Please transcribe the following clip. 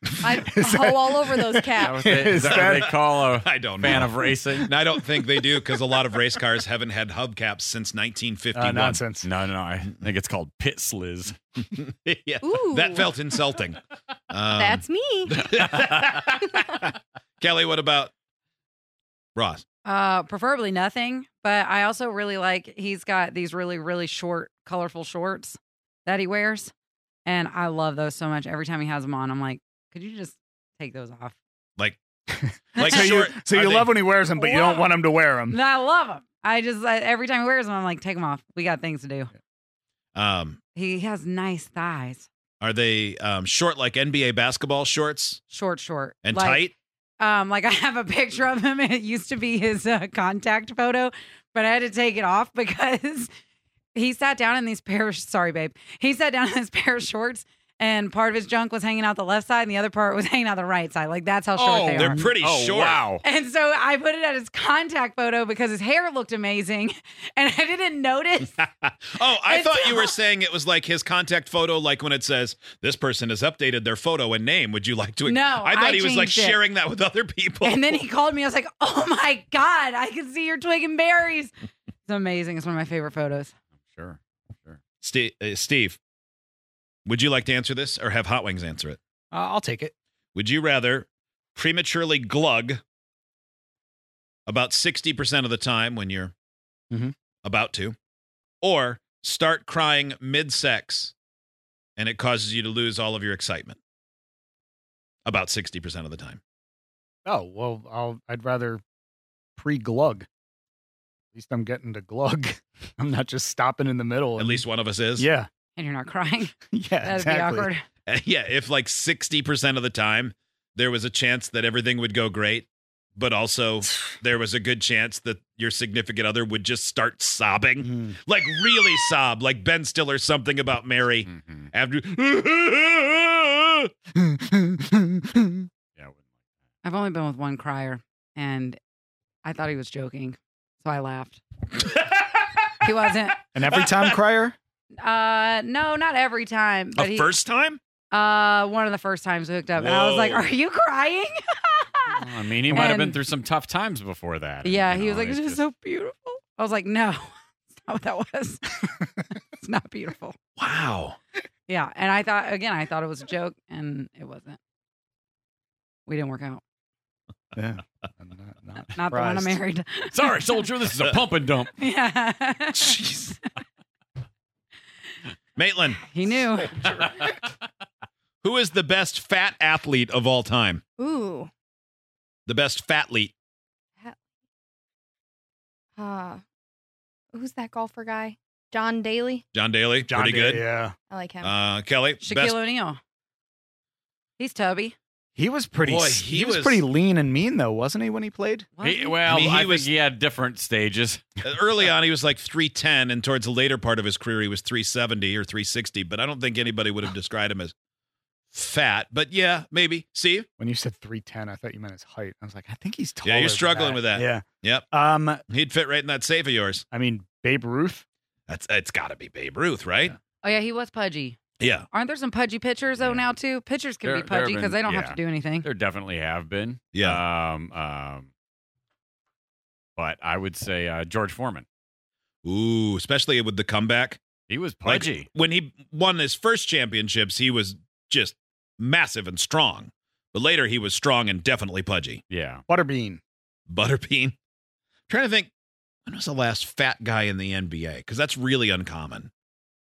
I'd Is that- hoe all over those Is that cats. what they, is Is that that- what they call a I don't know. fan of racing? And I don't think they do because a lot of race cars haven't had hubcaps since 1951. Uh, nonsense. No, no, no. I think it's called pit sliz. yeah, Ooh, that felt insulting. Um, that's me. Kelly. What about Ross? Uh, preferably nothing, but I also really like he's got these really, really short, colorful shorts that he wears. And I love those so much. Every time he has them on, I'm like, could you just take those off? Like so short? you, so are you they- love when he wears them, but you don't want him to wear them. And I love them. I just, I, every time he wears them, I'm like, take them off. We got things to do. Um, He has nice thighs. are they um, short like NBA basketball shorts Short, short. and like, tight? Um, like I have a picture of him. It used to be his uh, contact photo, but I had to take it off because he sat down in these pair. Of, sorry, babe. He sat down in his pair of shorts, and part of his junk was hanging out the left side, and the other part was hanging out the right side. Like that's how short Oh, they They're are. pretty oh short. wow. and so I put it at his contact photo because his hair looked amazing, and I didn't notice. Oh, I It's- thought you were saying it was like his contact photo, like when it says this person has updated their photo and name. Would you like to? No, I thought I he was like changed it. sharing that with other people. And then he called me. I was like, "Oh my god, I can see your twig and berries." It's amazing. It's one of my favorite photos. Sure. Steve, uh, Steve, would you like to answer this or have Hot Wings answer it? Uh, I'll take it. Would you rather prematurely glug about 60% of the time when you're Mhm. about to, or start crying mid sex and it causes you to lose all of your excitement about 60% of the time? Oh well, I'll. I'd rather pre-glug. At least I'm getting to glug. I'm not just stopping in the middle. At and- least one of us is. Yeah. And you're not crying. Yeah. That'd exactly. be awkward. Yeah. If like 60% of the time there was a chance that everything would go great, but also there was a good chance that your significant other would just start sobbing, Mm. like really sob, like Ben Stiller something about Mary Mhm. after. Mm-hmm. Yeah. I wouldn't like that. I've only been with one crier, and I thought he was joking, so I laughed. He wasn't. And every time crier, Uh, no, not every time. But A he, first time? uh, one of the first times we hooked up, and I was like, Whoa. "Are you crying?" Well, Oh, I mean, he might have been And- through some tough times before that. and, yeah, you he was know, like, it's "This is just- so beautiful." I was like, "No, that's not what that was. it's not beautiful." Wow. Yeah, and I thought again, I thought it was a joke, and it wasn't. We didn't work out. yeah, I'm not, not Not the one I surprised. married. Sorry, soldier, this is a pump and dump. yeah, Jeez. Maitland, he knew. who is the best fat athlete of all time? Ooh. The best fatlete. Uh, who's that golfer guy? John Daly. John Daly. John pretty Day- good. Yeah, I like him. Uh, Kelly, Shaquille best O'Neal. He's tubby. he was pretty. Boy, s- he he, was, was- pretty lean and mean though, wasn't he? When he played, wasn't He- he? I well, I, mean, he think was- he had different stages. uh, early on he was like 310 and towards the later part of his career he was 370 or 360 but i don't think anybody would have described him as fat but yeah maybe steve when you said three ten, I thought you meant his height. I was like, I think he's taller. Yeah, you're than struggling with that. Yeah. Yep. Um, he'd fit right in that safe of yours I mean Babe Ruth. that's it's gotta be babe ruth right Oh yeah, he was pudgy. yeah, Aren't there some pudgy pitchers though Yeah. now too? Pitchers can There- be there have pudgy because been- they don't have yeah. to do anything. There definitely have been. yeah. Um, um, but I would say uh, George Foreman. ooh especially with the comeback He was Like, pudgy. when he won his first championships he was just massive and strong but later he was strong and definitely pudgy yeah. Butterbean. Butterbean. I'm trying to think, when was the last fat guy in the NBA? Because that's really uncommon.